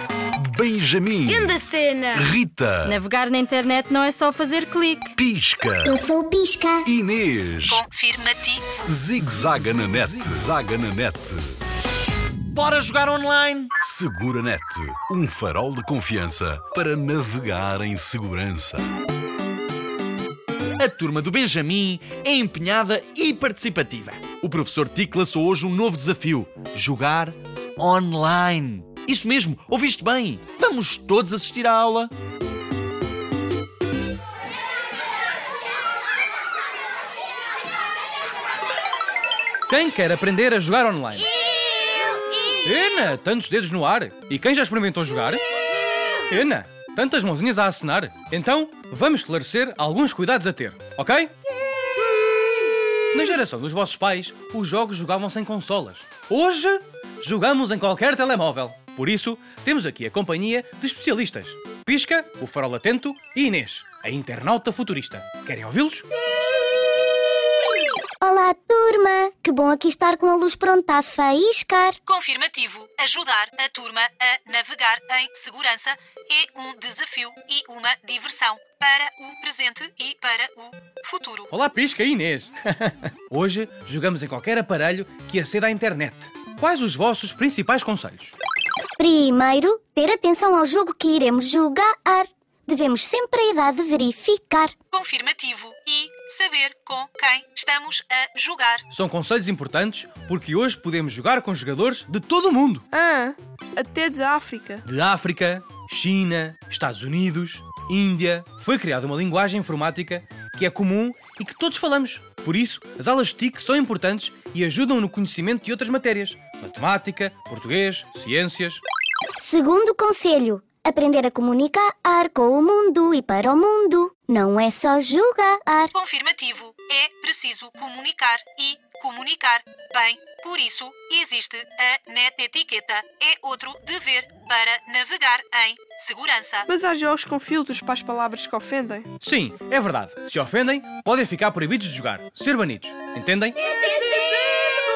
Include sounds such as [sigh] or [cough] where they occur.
Benjamin, Grande cena! Rita, Navegar na internet não é só fazer clique. Pisca, Eu sou o Pisca. Inês. Confirmativo. Zigzaga na net, zaga na net. Bora jogar online. Segura net, um farol de confiança para navegar em segurança. A turma do Benjamin é empenhada e participativa. O professor Tic lançou hoje um novo desafio: jogar online. Isso mesmo, ouviste bem? Vamos todos assistir à aula. Quem quer aprender a jogar online? Ena, tantos dedos no ar. E quem já experimentou jogar? Ena, tantas mãozinhas a acenar. Então, vamos esclarecer alguns cuidados a ter, ok? Na geração dos vossos pais, os jogos jogavam-se em consolas. Hoje, jogamos em qualquer telemóvel. Por isso, temos aqui a companhia de especialistas. Pisca, o farol atento e Inês, a internauta futurista. Querem ouvi-los? Olá, turma. Que bom aqui estar com a luz pronta a faíscar. Confirmativo. Ajudar a turma a navegar em segurança é um desafio e uma diversão para o presente e para o futuro. Olá, Pisca e Inês! [laughs] Hoje jogamos em qualquer aparelho que aceda à internet. Quais os vossos principais conselhos? Primeiro, ter atenção ao jogo que iremos jogar. Devemos sempre a idade verificar. Confirmativo. E saber com quem estamos a jogar. São conselhos importantes porque hoje podemos jogar com jogadores de todo o mundo: Ah, até de África. de África, China, Estados Unidos, Índia. Foi criada uma linguagem informática que é comum e que todos falamos. Por isso, as aulas TIC são importantes e ajudam no conhecimento de outras matérias: matemática, português, ciências. Segundo conselho, aprender a comunicar com o mundo e para o mundo. Não é só jogar. Confirmativo. É preciso comunicar e comunicar bem. Por isso, existe a net etiqueta. É outro dever para navegar em segurança. Mas há jogos com filtros para as palavras que ofendem. Sim, é verdade. Se ofendem, podem ficar proibidos de jogar, ser banidos. Entendem?